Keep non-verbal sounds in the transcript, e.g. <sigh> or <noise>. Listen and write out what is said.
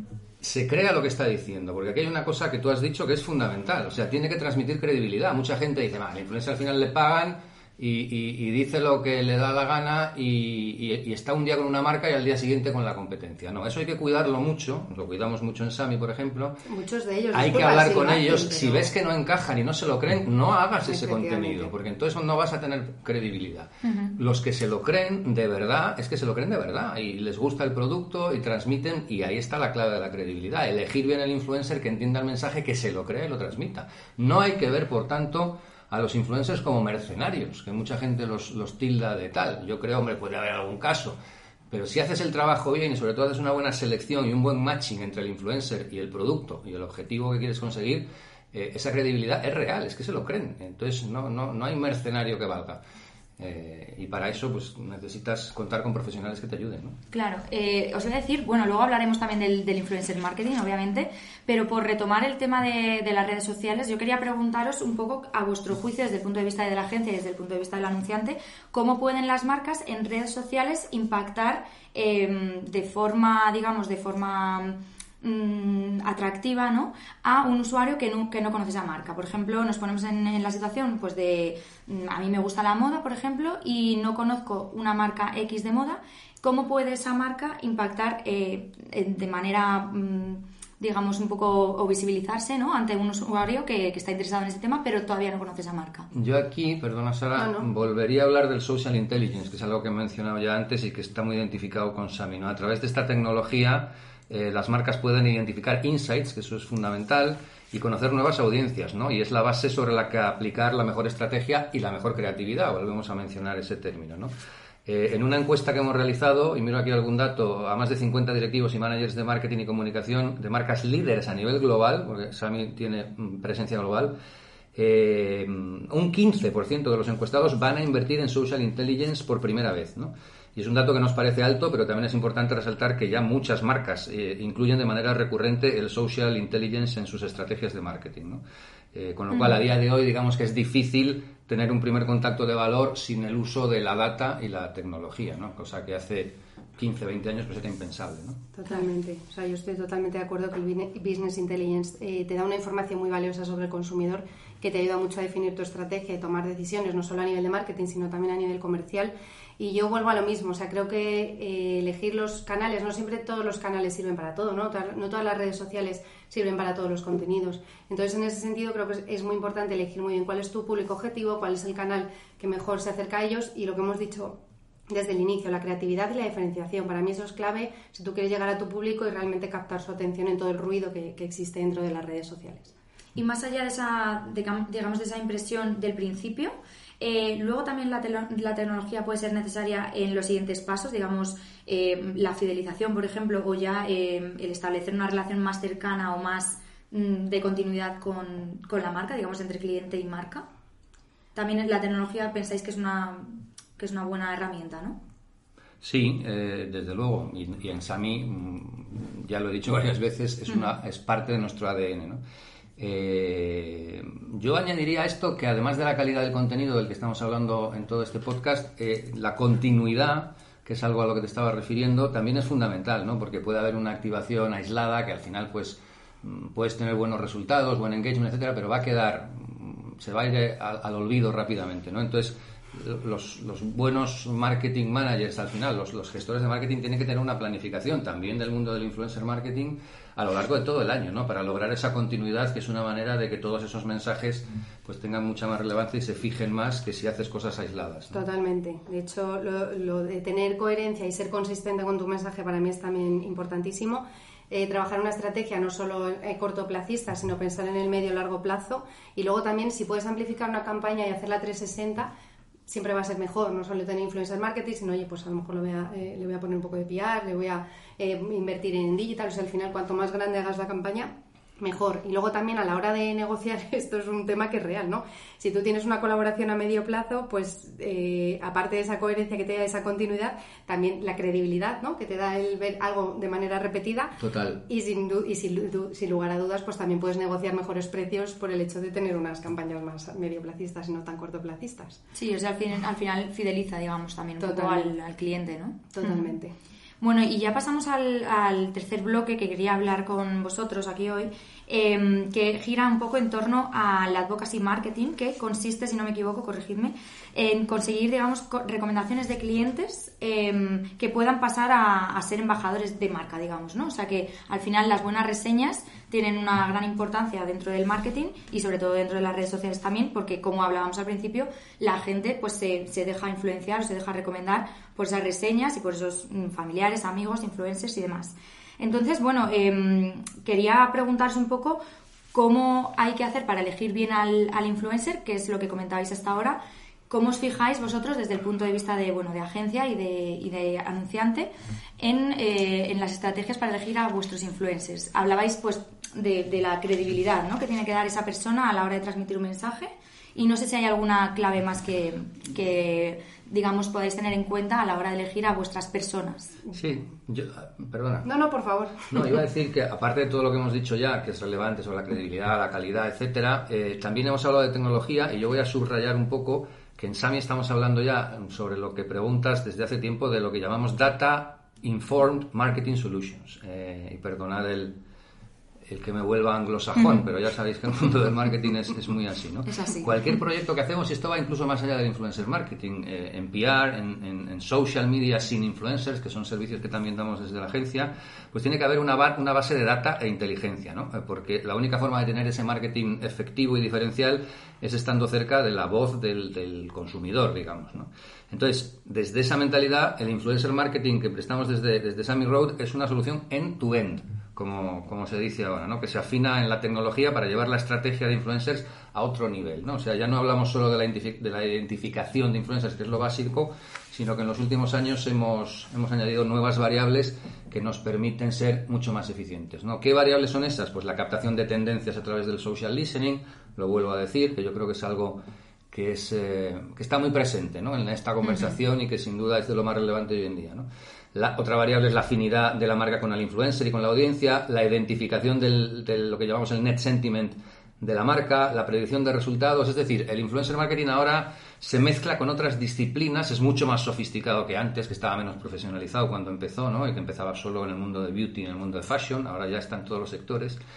se crea lo que está diciendo, porque aquí hay una cosa que tú has dicho que es fundamental, o sea, tiene que transmitir credibilidad. Mucha gente dice, al influencer al final le pagan y, dice lo que le da la gana y, está un día con una marca y al día siguiente con la competencia. No, eso hay que cuidarlo mucho, lo cuidamos mucho en Sami, por ejemplo. Muchos de ellos. Hay que hablar con ellos. Si ves que no encajan y no se lo creen, no hagas ese contenido, porque entonces no vas a tener credibilidad. Los que se lo creen de verdad, es que se lo creen de verdad y les gusta el producto y transmiten, y ahí está la clave de la credibilidad. Elegir bien el influencer que entienda el mensaje, que se lo cree y lo transmita. No hay que ver, por tanto, a los influencers como mercenarios, que mucha gente los, los tilda de tal. Yo creo, hombre, puede haber algún caso. Pero si haces el trabajo bien y sobre todo haces una buena selección y un buen matching entre el influencer y el producto y el objetivo que quieres conseguir, eh, esa credibilidad es real, es que se lo creen. Entonces no, no, no hay mercenario que valga. Eh, y para eso pues necesitas contar con profesionales que te ayuden. ¿no? Claro, eh, os voy a decir, bueno, luego hablaremos también del, influencer marketing, obviamente, pero por retomar el tema de, las redes sociales, yo quería preguntaros un poco a vuestro juicio desde el punto de vista de la agencia y desde el punto de vista del anunciante, cómo pueden las marcas en redes sociales impactar eh, de forma, digamos, de forma Mm, atractiva ¿no? a un usuario que no, que no conoce esa marca. Por ejemplo, nos ponemos en, la situación pues de mm, a mí me gusta la moda, por ejemplo, y no conozco una marca X de moda. ¿Cómo puede esa marca impactar eh, de manera, mm, digamos, un poco o visibilizarse ¿no? ante un usuario que, está interesado en ese tema, pero todavía no conoce esa marca? Yo aquí, perdona Sara, volvería a hablar del social intelligence, que es algo que he mencionado ya antes y que está muy identificado con Sami. ¿no? A través de esta tecnología eh, las marcas pueden identificar insights, que eso es fundamental, y conocer nuevas audiencias, ¿no? Y es la base sobre la que aplicar la mejor estrategia y la mejor creatividad, volvemos a mencionar ese término, ¿no? Eh, en una encuesta que hemos realizado, y miro aquí algún dato, a más de 50 directivos y managers de marketing y comunicación de marcas líderes a nivel global, porque Sami tiene mm, presencia global, eh, un 15% de los encuestados van a invertir en social intelligence por primera vez, ¿no? Y es un dato que nos parece alto, pero también es importante resaltar que ya muchas marcas eh, incluyen de manera recurrente el social intelligence en sus estrategias de marketing. Eh, con lo cual, a día de hoy, digamos que es difícil tener un primer contacto de valor sin el uso de la data y la tecnología, ¿no? cosa que hace 15, 20 años pues era impensable. ¿no? Totalmente. O sea, yo estoy totalmente de acuerdo que el Business Intelligence eh, te da una información muy valiosa sobre el consumidor que te ayuda mucho a definir tu estrategia y tomar decisiones, no solo a nivel de marketing, sino también a nivel comercial. Y yo vuelvo a lo mismo, o sea, creo que eh, elegir los canales, no siempre todos los canales sirven para todo, ¿no? No todas las redes sociales sirven para todos los contenidos. Entonces, en ese sentido, creo que es muy importante elegir muy bien cuál es tu público objetivo, cuál es el canal que mejor se acerca a ellos y lo que hemos dicho desde el inicio, la creatividad y la diferenciación. Para mí eso es clave si tú quieres llegar a tu público y realmente captar su atención en todo el ruido que, existe dentro de las redes sociales. Y más allá de esa, de esa impresión del principio, eh, luego también la, la, tecnología puede ser necesaria en los siguientes pasos, digamos, eh, la fidelización, por ejemplo, o ya eh, el establecer una relación más cercana o más mm, de continuidad con, con, la marca, digamos, entre cliente y marca. También la tecnología pensáis que es una que es una buena herramienta, ¿no? Sí, eh, desde luego. Y, en Sami, mm, ya lo he dicho varias veces, es, una, es parte de nuestro ADN. ¿no? Eh, yo añadiría a esto que además de la calidad del contenido del que estamos hablando en todo este podcast, eh, la continuidad, que es algo a lo que te estaba refiriendo, también es fundamental, ¿no? Porque puede haber una activación aislada que al final, pues, mm, puedes tener buenos resultados, buen engagement, etcétera, pero va a quedar, mm, se va a ir al, al olvido rápidamente, ¿no? Entonces, los, buenos marketing managers al final, los, gestores de marketing tienen que tener una planificación también del mundo del influencer marketing a lo largo de todo el año, ¿no? Para lograr esa continuidad que es una manera de que todos esos mensajes pues tengan mucha más relevancia y se fijen más que si haces cosas aisladas. Totalmente. De hecho, lo, de tener coherencia y ser consistente con tu mensaje para mí es también importantísimo. Eh, trabajar una estrategia no solo eh, cortoplacista, sino pensar en el medio largo plazo. Y luego también, si puedes amplificar una campaña y hacerla 360, siempre va a ser mejor, no solo tener influencer marketing, sino, oye, pues a lo mejor eh, le voy a poner un poco de PR, le voy a eh, invertir en digital, o sea, al final, cuanto más grande hagas la campaña, mejor. Y luego también a la hora de negociar, <laughs> esto es un tema que es real, ¿no? Si tú tienes una colaboración a medio plazo, pues eh, aparte de esa coherencia que te da esa continuidad, también la credibilidad, ¿no? Que te da el ver algo de manera repetida. Total. Y sin, y sin, lugar a dudas, pues también puedes negociar mejores precios por el hecho de tener unas campañas más medioplacistas y no tan cortoplacistas. Sí, o sea, al, fin, al final fideliza, digamos, también un poco al, cliente, ¿no? Totalmente. Bueno, y ya pasamos al, tercer bloque que quería hablar con vosotros aquí hoy, em, que gira un poco en torno al advocacy marketing, que consiste, si no me equivoco, corregidme, en conseguir, digamos, recomendaciones de clientes em, que puedan pasar a, ser embajadores de marca, digamos, ¿no? O sea que al final las buenas reseñas tienen una gran importancia dentro del marketing y sobre todo dentro de las redes sociales también, porque como hablábamos al principio, la gente pues se, se deja influenciar o se deja recomendar por esas reseñas y por esos mm, familiares, amigos, influencers y demás. Entonces, bueno, em, quería preguntaros un poco cómo hay que hacer para elegir bien al, al influencer, que es lo que comentabais hasta ahora, ¿Cómo os fijáis vosotros desde el punto de vista de, bueno, de agencia y de, y de anunciante en, eh, en, las estrategias para elegir a vuestros influencers? Hablabais pues de, de, la credibilidad ¿no? que tiene que dar esa persona a la hora de transmitir un mensaje y no sé si hay alguna clave más que, que digamos, podáis tener en cuenta a la hora de elegir a vuestras personas. Sí, perdona. No, no, por favor. No, iba a decir que aparte de todo lo que hemos dicho ya, que es relevante sobre la credibilidad, la calidad, etcétera, eh, también hemos hablado de tecnología y yo voy a subrayar un poco que en SAMI estamos hablando ya sobre lo que preguntas desde hace tiempo de lo que llamamos Data Informed Marketing Solutions. Eh, y perdonad el, el que me vuelva anglosajón, pero ya sabéis que el mundo del marketing es, es muy así, ¿no? Es así. Cualquier proyecto que hacemos, y esto va incluso más allá del influencer marketing, eh, en PR, en, en, social media sin influencers, que son servicios que también damos desde la agencia, pues tiene que haber una, una base de data e inteligencia, ¿no? Eh, porque la única forma de tener ese marketing efectivo y diferencial es estando cerca de la voz del, del consumidor, digamos, ¿no? Entonces, desde esa mentalidad, el influencer marketing que prestamos desde, desde Sammy Road es una solución end-to-end. end to end como, se dice ahora, ¿no? que se afina en la tecnología para llevar la estrategia de influencers a otro nivel. ¿no? O sea, ya no hablamos solo de la, de la identificación de influencers, que es lo básico, sino que en los últimos años hemos, hemos añadido nuevas variables que nos permiten ser mucho más eficientes. ¿no? ¿Qué variables son esas? Pues la captación de tendencias a través del social listening, lo vuelvo a decir, que yo creo que es algo que, es, eh, que está muy presente ¿no? en esta conversación y que sin duda es de lo más relevante hoy en día. ¿no? La, otra variable es la afinidad de la marca con el influencer y con la audiencia, la identificación de lo que llamamos el net sentiment de la marca, la predicción de resultados, es decir, el influencer marketing ahora se mezcla con otras disciplinas, es mucho más sofisticado que antes, que estaba menos profesionalizado cuando empezó, ¿no? Y que empezaba solo en el mundo de beauty, en el mundo de fashion, ahora ya está en todos los sectores